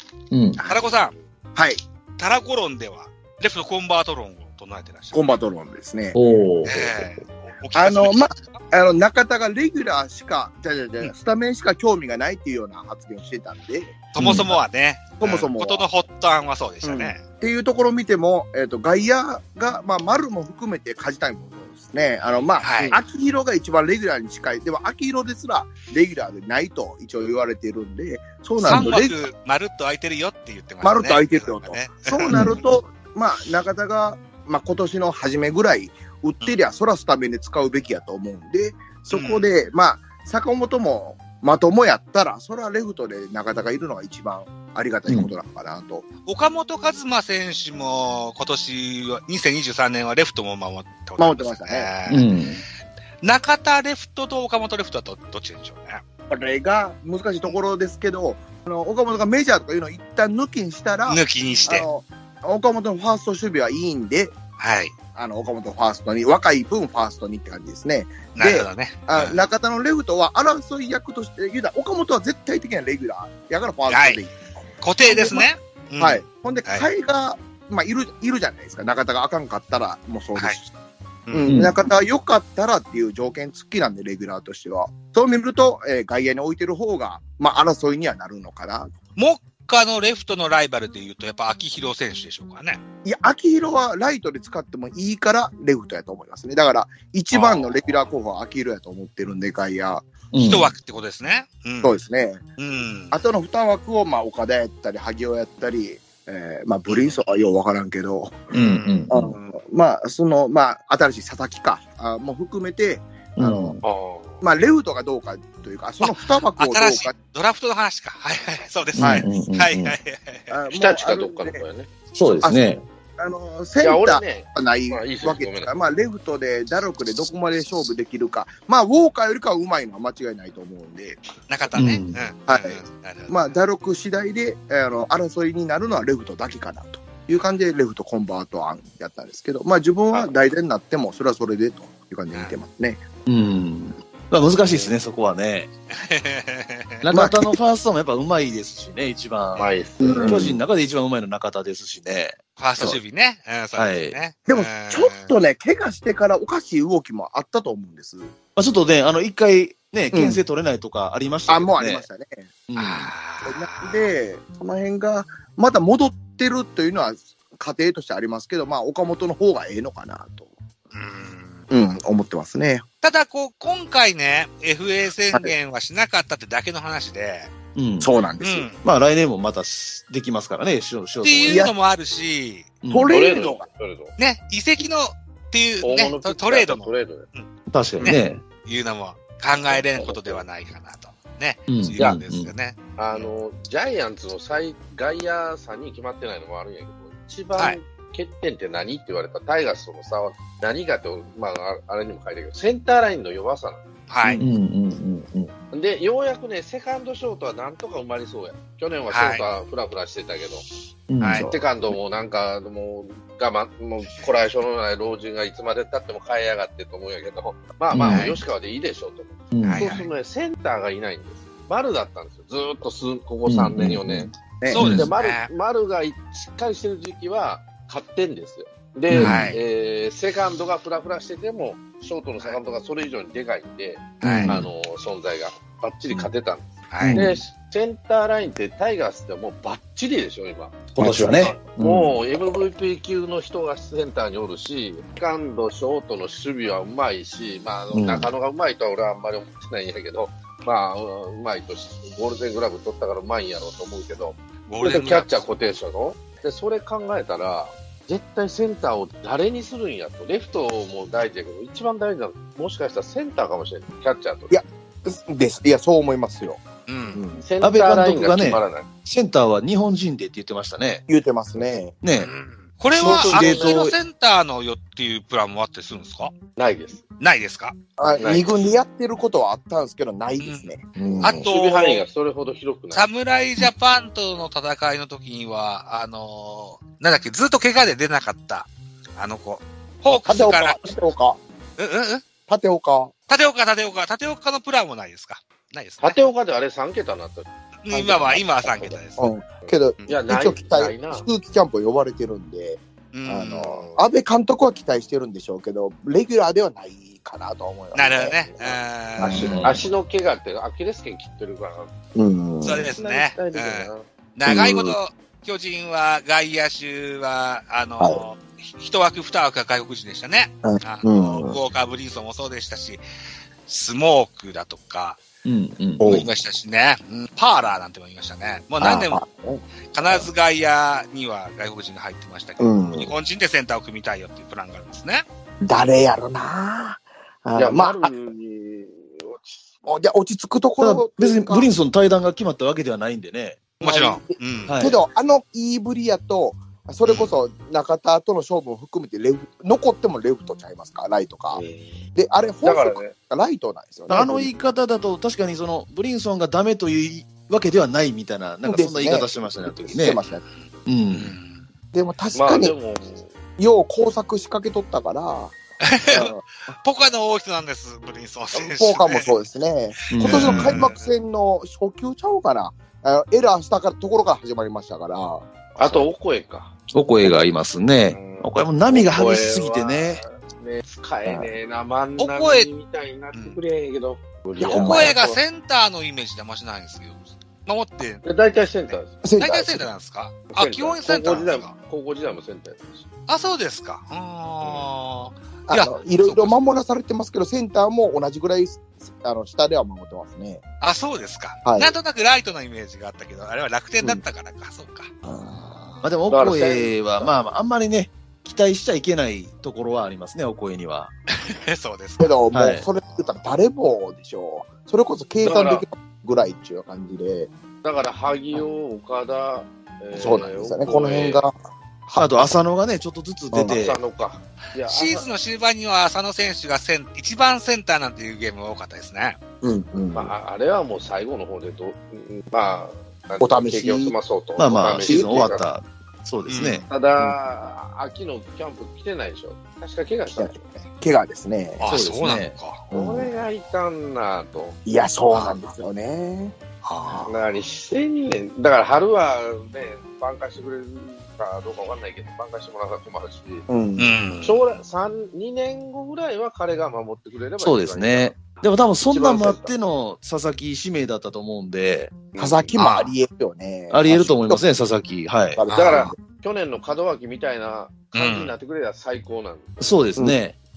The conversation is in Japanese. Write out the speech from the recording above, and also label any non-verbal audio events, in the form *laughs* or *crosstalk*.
うん。原子さん、はい。タラコ論では、レフトコンバート論を唱えてらっしゃコンる。バトロンですね。おお。ええお聞かあせくださいの、ま、あの、中田がレギュラーしか、じゃじゃじうゃスタメンしか興味がないっていうような発言をしてたんで、そもそもはね、そもそもはことの発端はそうでしたね。っていうところを見ても、えっ、と、外野が、まあ、丸も含めて梶谷もそうですね。あの、まあ、はい秋広が一番レギュラーに近い。でも、秋広ですら、レギュラーでないと一応言われているんで、そうなる三と、レギュ枠、まるっと空いてるよって言ってましたね。まるっと空いてるよとねそうなると、まあ、中田が、まあ、今年の初めぐらい、売ってりゃ、そらスタメンで使うべきやと思うんで、そこで、まあ、坂本もまともやったら、そらレフトで中田がいるのが一番ありがたいことなのかなと。岡本和真選手も今年は、2023年はレフトも守っており守ってましたうね。ん。中田レフトと岡本レフトはどどっちでしょうね。これが難しいところですけど、あの岡本がメジャーとかいうのを一旦抜きにしたら、抜きにしあて。の岡本のファースト守備はいいんで、はい。あの岡本ファーストに、若い分ファーストにって感じですね。なるほどね。あうん中田のレフトは争い役として、言うたら岡本は絶対的なレギュラーやからファーストでいい。固定ですね。うんはい。。ほんで、はい甲斐が、まあ、いる、いるじゃないですか。中田があかんかったら、もうそうですし。ううんん。中田が良かったらっていう条件付きなんで、レギュラーとしては。そう見ると、えー外野に置いてる方が、まあ、争いにはなるのかな。目下のレフトのライバルでいうと、やっぱ秋広選手でしょうかね。いや、秋広はライトで使ってもいいから、レフトやと思いますね。だから、一番のレギュラー候補は秋広やと思ってるんで、外野。一枠ってことですね。うんそうですね。うん。あとの2枠を、まあ、岡田やったり、萩尾やったり、えーまあ、ブリンソンはようわからんけど、うんあのまあ、その、まあ、新しい佐々木か、あも含めて、うん。あのあまあ、レフトがどうかというか、その2枠をどうか新しいドラフトの話か。はいはい、そうですね。ははいいいはいはい。あ日立かどっもかのう子やね。そうですね。あるんであの、いセンタや、俺ーね、はないまあいいですよわけですごめんかなさら、まあ、レフトで、打力でどこまで勝負できるか、まあ、ウォーカーよりかはうまいのは間違いないと思うんで、中田ね。うんうんはい。うんなるほどまあ、打力次第で、あの、争いになるのはレフトだけかなという感じで、レフトコンバート案やったんですけど、まあ、自分は代打になっても、それはそれでという感じで見てますね。うん。まあ難しいですね、そこはね。 *laughs* 中田のファーストもやっぱうまいですしね、一番。まあいいっすね。うん巨人の中で一番うまいの中田ですしね。ファースト守備ね。うん、そうですね。でもうん、ちょっとね、怪我してからおかしい動きもあったと思うんです。まあちょっとね、あの、一回、ね、牽制取れないとかありましたあ、けどね。もうありましたね。うんなあんーで、その辺が、まだ戻ってるというのは、家庭としてありますけど、まあ、岡本の方がええのかなと、うんうん、思ってますね。ただ、こう、今回ね、FA 宣言はしなかったってだけの話で、うん。そうなんうです。ん。まあ来年もまたしできますからね、しろ、しろっていうのもあるし、トレーードドが、トレード。ね、移籍のっていう、大ね物、トトレードトのレードで。確かにね。いうのも考えれんことではないかなと。ね。うんいううんんですよね。あの、ジャイアンツの最外野さんに決まってないのもあるんやけど、一はい番欠点って何って言われたらタイガースとの差は何かって、まあ、ああれにも書いてあるけど、センターラインの弱さなはうい。んうんうんので、ようやくね、セカンドショートはなんとか埋まりそうや。去年はショートはフラフラしてたけど、うん。はいうんセカンドもなんか、もう、我慢、もう、こらえしょのない老人がいつまで経っても変えやがってと思うんやけど、まあまあ、はい吉川でいいでしょうと思う。うんはいそうするとね、センターがいないんです。丸だったんですよ。ずーっと数、ここ3年、4年。ねそうですで、ね。丸、丸がしっかりしてる時期は、勝ってんですよ。で、はいえーセカンドがフラフラしてても、ショートのセカンドがそれ以上にでかいんで、はい。あの、存在が、バッチリ勝てたんではういん。す。で、センターラインってタイガースってもうバッチリでしょ、今。今年はね。もう MVP 級の人がセンターにおるし、セカンド、ショートの守備はうまいし、まああの、うん中野がうまいとは俺はあんまり思ってないんやけど、まあ、うんうまいとし、ゴールデングラブ取ったからうまいんやろうと思うけど、ゴそールれデとンキグラャッブチャー固定したので、それ考えたら、絶対センターを誰にするんやと、レフトも大事やけど、一番大事なのは、もしかしたらセンターかもしれない、キャッチャーと。いやです。いや、そう思いますよ。うん。センターラインが決まらない。センターは日本人でって言ってましたね。言うてますね。ね。これは、相ア当ル冷凍ペのセンターのよっていうプランもあってするんですかないです。ないですかあない二軍でやってることはあったんですけど、ないですね。うんあ守と備範囲がそれほど広くない。侍ジャパンとの戦いの時には、あのーなんだっけ、ずっと怪我で出なかった、あの子。ホークス立から岡、、立岡、うんうんうん立岡。立岡、立岡、立岡のプランもないですかないです、ね。立岡であれ3桁になった。うん今は、今は3桁です。うん。けど、いや、ない、一応期な待いな。、空気キャンプ呼ばれてるんで、うんあのう、ん安倍監督は期待してるんでしょうけど、レギュラーではないかなと思います、なるほどね。うあん足うん足の怪我ってアキレス腱切ってるから。うん。それですねそんなに期待できないな長いこと、巨人は外野手は、あの、はひ一枠二枠が外国人でしたね。うんあうのんウォーカー・ブリンソンもそうでしたし、スモークだとか、うんうんおもいましたしね、うんパーラーなんてもいましたね。もう何年もああ必ず外野には外国人が入ってましたけど、うん日本人でセンターを組みたいよっていうプランがあるんですね。誰やろなあいや、まあ丸、に落ちおじゃあ落ち着くとこただろ別にブリンンソン対談が決まったわけではないんでね。もちろはん。うん。はいけど、あのいいぶりやと、それこそ中田との勝負も含めてレフ、残ってもレフトちゃいますか、ライトか。で、あれ、本だ当からね、ライトなんですよね。あの言い方だと、確かにそのブリンソンがダメというわけではないみたいな、なんかそんな言い方してましたね、あの時してねま。したねう。うんんでも確まかあでに、も、よう工作仕掛けとった *laughs* から、ポカの大きさなんです、ブリンソン選手、ね。効果もそうですね。今年の開幕戦の初球ちゃうかな。あエラーしたからところから始まりましたから、あと、お声か。お声がいますね。お声も波が激しすぎてね。ね、使えねえな、真んお声中みたいになってくれへんけど。いやお声がセンターのイメージであんましないんですけど、守って、大体センターです。セ大体センターなんですかあ、基本センターなんで高校時代すかも、高校時代もセンターやったし。あ、そうですか。うーんいやあのいろいろ守らされてますけど、センターも同じぐらいあの下では守ってますね。あ、そうですか。はいなんとなくライトのイメージがあったけど、あれは楽天だったからか、そうか。あまあでも、お声は、まあまあ、あんまりね、期待しちゃいけないところはありますね、お声には。 *laughs* そうですーけか。ど、はもいうそれって言ったら誰もでしょう。それこそ計算できるぐらいっていう感じで、だから、萩尾、岡田、えーそうなんですよね。この辺。が、あと、浅野がね、ちょっとずつ出お声て浅、野か。いや、シーズンの終盤には浅野選手がセン一番センターなんていうゲームが多かったですね。うんうんまあ、あれはもう最後の方でどう、うんまあ、お試し経験を済まそうと。まあまあ、お試シーしズン終わった。そうですね。ただ、秋のキャンプ来てないでしょ。確か怪我したでしょ。怪我ですね。あ、そうですねそうなのか。うんこれがいたんなと。いや、そうなんですよね。あ何してんねん。だから春はね、挽回してくれるかどうかわかんないけど、挽回してもらうか困るし、うんーうん。将来3、2年後ぐらいは彼が守ってくれればそうですね。でも多分、そんなんもあっての佐々木指名だったと思うんで、一番いいかな。佐々木もありえるよね。あり得ると思いますね、佐々木。はい。だだかからら、去年の門脇みたいな感じになってくれれば最高なんです。そうですね。